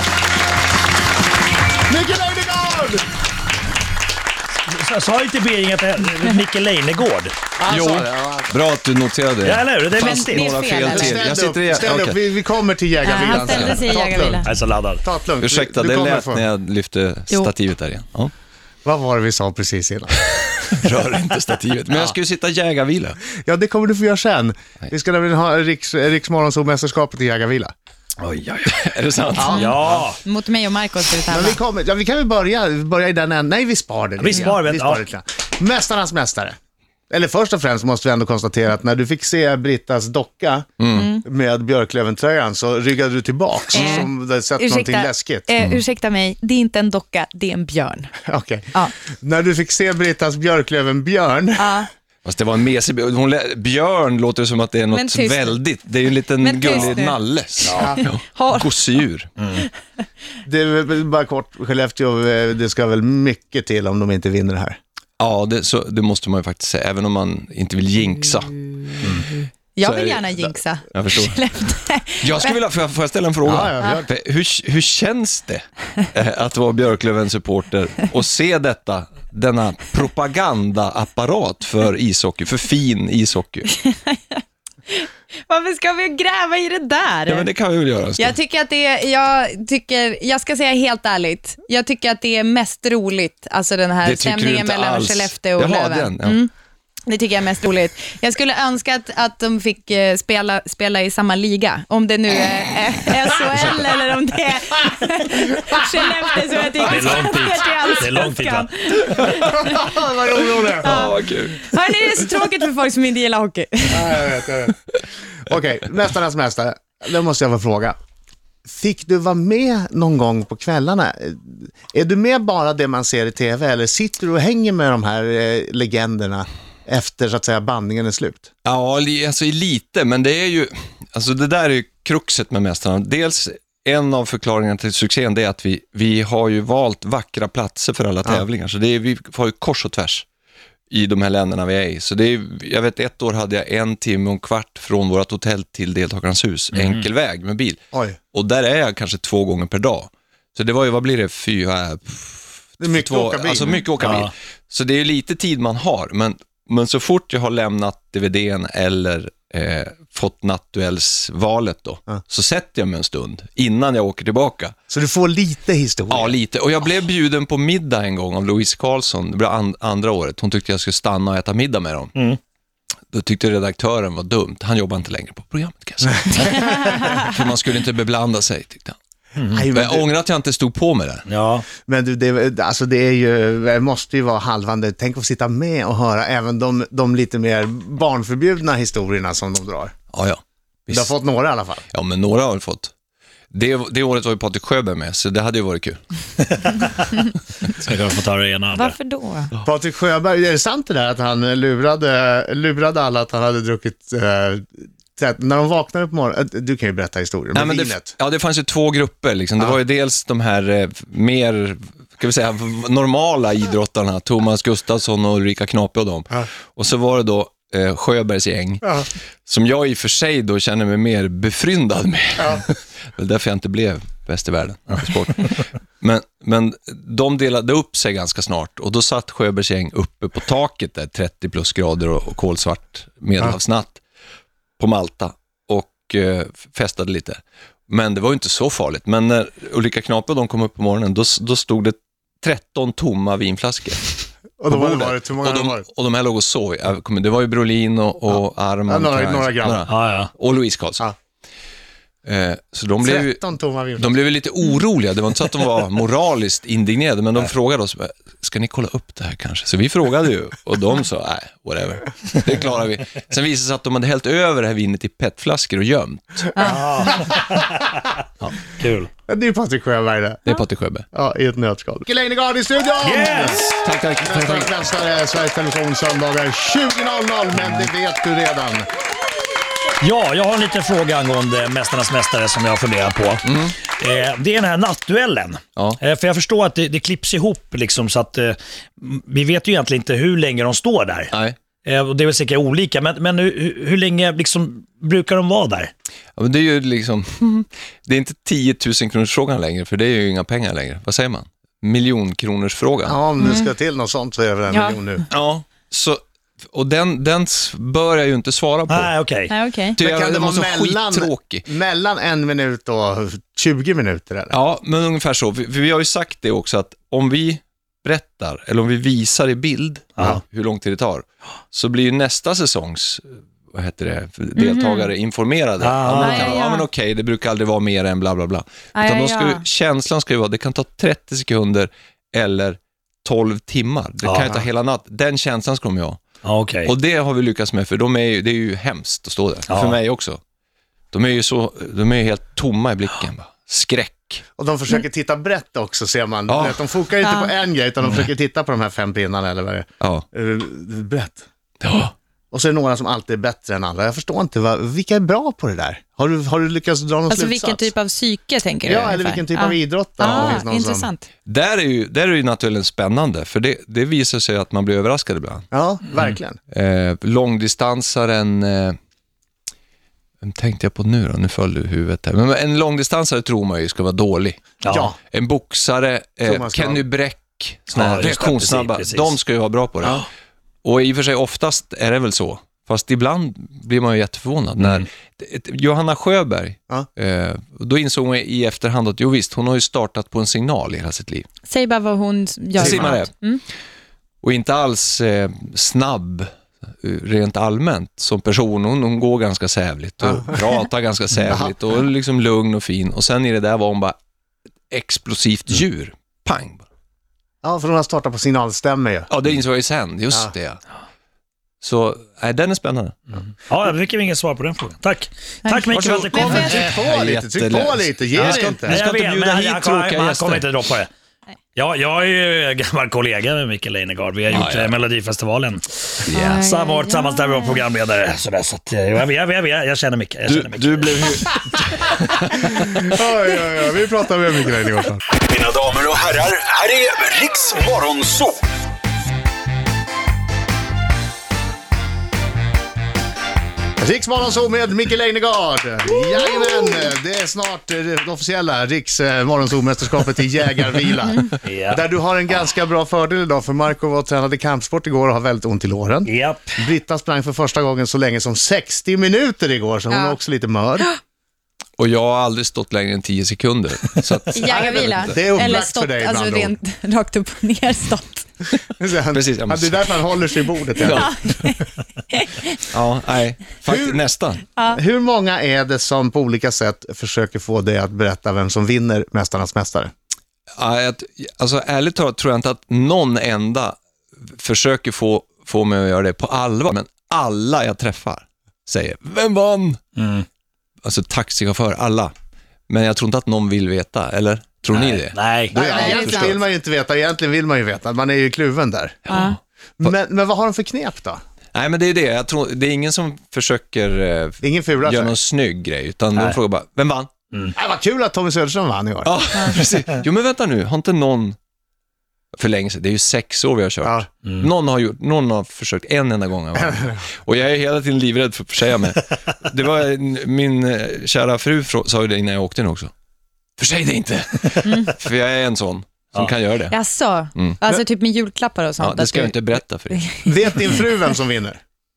Micke Leijnegard! Jag sa inte Bering att det är Micke Leijnegård? Jo, bra att du noterade det. Ja, eller hur? Det är Fanns mäktigt. några Det är fel fel, eller? till. Ställ Jag Ställ sitter dig i... upp, ställ dig okej. upp. Vi, vi kommer till Ja, jägarvilan han ställde sig i Ta det lugnt, jägarvilan. Jag är så laddad. Ta det lugnt. Ursäkta, Du- du det kommer lät först. när jag lyfte Jo. stativet där igen. Ja. Vad var det vi sa precis innan? Rör inte stativet. Men jag ska ju sitta i jägarvila. Ja, det kommer du få göra sen. Vi ska nämligen ha Riks, Riksmorgonsolmästerskapet i jägarvila. Oj, oj, oj. Är det sant? Ja, Mot mig och Marco ska vi Men vi, tävla. kommer, ja, vi kan väl börja, vi börjar i den änden. Nej, vi spar det. Vi spar det, vi spar ja. det. Ja. Mästarnas mästare. Eller först och främst måste vi ändå konstatera att när du fick se Brittas docka Mm. Mm. med Björklöven-tröjan så ryggade du tillbaks Eh, som du hade sett någonting läskigt. eh, Mm. ursäkta mig, det är inte en docka, det är en björn. Okej. Ja. När du fick se Brittas Björklöven-björn, Fast det var en mesig... Hon lä... Björn låter som att det är något tyst. väldigt... Det är ju en liten Men tyst gullig nu. nalle. Har- Gosedjur. det är väl bara kort, Skellefteå, eh, det ska väl mycket till om de inte vinner det här. Ja, det, så, det måste man ju faktiskt säga, även om man inte vill jinxa. Jag Så är vill det- gärna jinxa. Jag förstår. Skellefteå. Jag skulle vilja, får jag, får jag ställa en fråga? Ja, ja, gör hur, hur känns det eh, att vara Björklöven-supporter och se detta, denna propagandaapparat för ishockey, för fin ishockey? Varför ska vi gräva i det där? Ja, men det kan vi väl göra. en stund. Jag tycker att det är, jag tycker, jag ska säga helt ärligt, jag tycker att det är mest roligt, alltså den här Det tycker du stämningen inte mellan alls. Skellefteå och Jaha, den, Löven. ja. Mm, det tycker jag är mest roligt. Jag skulle önska att, att de fick eh, spela, spela i samma liga, om det nu är eh, SHL eller om det är Skellefteå som jag tycker Det är långt dit. ner till Det är långt dit, va? Allsvenskan. Vad rolig hon är. Ja, vad kul. Hörni, det är så tråkigt för folk som inte gillar hockey. Ja, jag vet, jag vet. Okej, Mästarnas mästare. Då måste jag få fråga. Fick du vara med någon gång på kvällarna? Är du med bara det man ser i tv eller sitter du och hänger med de här eh, legenderna efter så att säga bandningen är slut? Ja, li- alltså i lite, men det är ju, alltså det där är ju kruxet med Mästarna. Dels en av förklaringarna till succén, det är att vi, vi har ju valt vackra platser för alla tävlingar, så det är, vi har ju kors och tvärs i de här länderna vi är i. Så det är, jag vet ett år hade jag en timme och en kvart från vårt hotell till deltagarnas hus, enkel väg med bil. Oj. Och där är jag kanske två gånger per dag. Så det var ju, vad blir det, fyra, Det är mycket två, åka bil. Alltså mycket åka bil. Ja. Så det är ju lite tid man har, men, men så fort jag har lämnat DVDn eller eh, fått nattduellsvalet då, så sätter jag mig en stund innan jag åker tillbaka. Så du får lite historia. Ja, lite. Och jag blev bjuden på middag en gång av Louise Karlsson, det blev an- andra året. Hon tyckte jag skulle stanna och äta middag med dem. Då tyckte redaktören var dumt. Han jobbar inte längre på programmet kan jag säga. För man skulle inte beblanda sig, tyckte han. Nej, Men men, jag du, ångrar att jag inte stod på med det. ja. men du, det, alltså det är ju, det måste ju vara halvande. Tänk att sitta med och höra även de, de lite mer barnförbjudna historierna som de drar. Ja, ja. Du har fått några i alla fall. Ja, men några har vi fått. Det, det året var ju Patrik Sjöberg med, så det hade ju varit kul. Ska jag få ta det ena andra. Varför då? Patrik Sjöberg, är det sant det där att han lurade, lurade alla att han hade druckit... Eh, te- när de vaknade på morgonen, eh, du kan ju berätta historien, men, men det, vinet. ja, det fanns ju två grupper. Liksom. Det var ju dels de här eh, mer ska vi säga, v- normala idrottarna, Thomas Gustafsson och Ulrika Knape och dem. Och så var det då eh, Sjöbergs gäng, som jag i och för sig då känner mig mer befryndad med. Det är därför jag inte blev bäst i världen på sport. Men, men de delade upp sig ganska snart och då satt Sjöbergs gäng uppe på taket där, 30 plus grader och, och kolsvart medelhavsnatt på Malta och eh, festade lite. Men det var ju inte så farligt. Men när Ulrika Knape och de kom upp på morgonen, då, då stod det 13 tomma vinflaskor. Och då på var det bordet. varit, hur många och, har det de, varit? och de här låg och sov. Jag kommer- Det var ju Brolin och, och Arman. Ja, några- Kreis, några grabbar. Ja, ja. Och Louise Karlsson. Eh, Så de blev, ju- 13 tomma vimlar. de blev ju lite oroliga. Det var inte så att de var moraliskt indignerade, men de frågade oss, ska ni kolla upp det här kanske? Så vi frågade ju och de sa, nej, whatever, det klarar vi. Sen visade det sig att de hade hällt över det här vinet i petflaskor och gömt. Kul. Ja, Det är Patrik Sjöberg det. Det är Patrik Sjöberg. Ja, i ett nötskal. Micke Leijnegard i studion! Yes! Tack, tack. tack, Nästa tack. mästare, Sveriges Television söndagar 20.00, men det vet du redan. Ja, jag har en liten fråga angående Mästarnas Mästare som jag funderar på. Eh, det är den här nattduellen. Ja. Eh, för jag förstår att det, det klipps ihop liksom så att eh, m- vi vet ju egentligen inte hur länge de står där. Nej. Eh, och det är väl säkert olika, men, men hur, hur- hur länge liksom brukar de vara där? Ja, men det är ju liksom, Mm. det är inte 10 000 kronors frågan längre, för det är ju inga pengar längre. Vad säger man? Miljonkronorsfrågan. Ja, om det ska till något sånt så är det över en Ja. miljon nu. Ja, så, och den, den s- bör jag ju inte svara på. Nej, okej. Nej, okej. Ty Men jag- kan det den var vara så mellan, skittråkig. mellan en minut och 20 minuter eller? Ja, men ungefär så. Vi, vi har ju sagt det också att om vi berättar, eller om vi visar i bild Ja. hur lång tid det tar, så blir ju nästa säsongs vad heter det, deltagare informerade. Ah. Ja, men då kan Mhm. Ja, de, ja, ja, ja. men okej, det brukar aldrig vara mer än bla bla bla. Ja, Utan ja, de ska, ju- ja. känslan ska ju vara, det kan ta 30 sekunder eller 12 timmar. Det kan ju ta hela natt. Den känslan ska de ju ha. Ja, okej. Och det har vi lyckats med, för de är ju, det är ju hemskt att stå där. Ja. För mig också. De är ju så, de är ju helt tomma i blicken. bara. Skräck. Och de försöker titta brett också ser man. Ja. Du vet, De fokar inte Ja. på en grej utan de försöker titta på de här fem pinnarna eller vad det Ja. är. Eh, Brett. Ja. Och så är det några som alltid är bättre än andra. Jag förstår inte, vad, vilka är bra på det där? Har du, har du lyckats dra någon Alltså slutsats? vilken typ av psyke tänker du? Ja, eller ungefär? vilken typ Ja. av idrott? då? Om det Ah, finns någon som- intressant. Där är ju, där är ju naturligen spännande, för det, det visar sig att man blir överraskad ibland. Ja, verkligen. Eh, långdistansaren, eh, vem tänkte jag på nu då? Nu föll du huvudet här. Men en långdistansare tror man ju ska vara dålig. Ja. En boxare, Tror eh, man ska Kenny vara- Bräck, sådana Ja, just här det, reaktionssnabba, precis, precis. de ska ju vara bra på det. Och i och för sig oftast är det väl så, fast ibland blir man ju jätteförvånad. Mm. När, ett- Johanna Sjöberg, Ja. eh, då insåg man i efterhand att jo visst, hon har ju startat på en signal i hela sitt liv. Säg bara vad hon gör. Simmare. Mm. och inte alls eh, snabb eh, rent allmänt som person. Hon, hon går ganska sävligt och pratar ganska sävligt och är liksom lugn och fin. Och sen i det där var hon bara ett explosivt djur. Pang! Ja, för de har startat på signalstämmer ju. Ja, det insåg jag ju sen. Just Ja. det. ja. Så, nej, den är spännande. Ja, jag fick inget svar på den frågan. Tack. Tack, Micke för att du kom. Varsågod. Nej, Tryck på är lite, tryck på jättelätt. lite, ge Ja. dig inte. Nej. jag ska inte vet, bjuda men hit han- tråkiga Han gäster. kommer inte droppa det. Ja, jag är ju gammal kollega med Micke Leijnegard. Vi har gjort ja. eh, Melodifestivalen. Ja. Så han har varit tillsammans där vi var programledare. Så där, så att, eh, jag, jag, jag, jag, jag känner Micke. Jag Du, känner Micke. du blev hu- Oj, oj, oj, vi pratar med Mikael Leijnegard. Mina damer och herrar, här är Riks Morgonzoo! Riksmorgonzoo med Micke Leijnegard. Jajamän, det är snart eh, det officiella Riks eh, Morgonzoo-mästerskapet i jägarvila. Ja. Där du har en ganska bra fördel idag, för Marco var och tränade kampsport igår och har väldigt ont i låren. Japp. Britta sprang för första gången så länge som 60 minuter igår, så hon Ja. är också lite mör. och jag har aldrig stått längre än 10 sekunder. Så att, Jägarvila. Det är upplagt Eller för stått, dig med alltså andra ord. rent rakt upp och ner stått. Så han- Precis, jag han, det måste- är därför han håller sig i bordet. Ja. ja, nej, Hur- faktiskt, nästan. Hur många är det som på olika sätt försöker få dig att berätta vem som vinner Mästarnas Mästare? Ja, jag, alltså, ärligt talat tror jag inte att någon enda försöker få, få mig att göra det på allvar, men alla jag träffar säger ”Vem vann?” Alltså taxichaufför, alla. Men jag tror inte att någon vill veta, eller? Tror ni det? Nej. Nej, det är egentligen sant. vill man ju inte veta, egentligen vill man ju veta. Man är ju kluven där. Ja. Men, men vad har de för knep då? Nej, men det är det. Jag tror, det är ingen som försöker eh, Ingen fula göra sig. någon snygg grej, utan de frågar bara ”Vem vann?” Ah, vad kul att Tommy Söderström vann i år. Ja, precis. Jo, men vänta nu, har inte någon för länge sedan, det är ju sex år vi har kört. Ja. Någon, har gjort, någon har försökt en enda gång. va? Och jag är hela tiden livrädd för att försäga mig. Det var en, min eh, kära fru frå- sa ju det innan jag åkte nu också. Försäg dig inte! För jag är en sån som kan göra det. Jaså? Alltså typ med julklappar och sånt? Mm. Ja, det att ska jag du- inte berätta för dig. Vet din fru vem som vinner?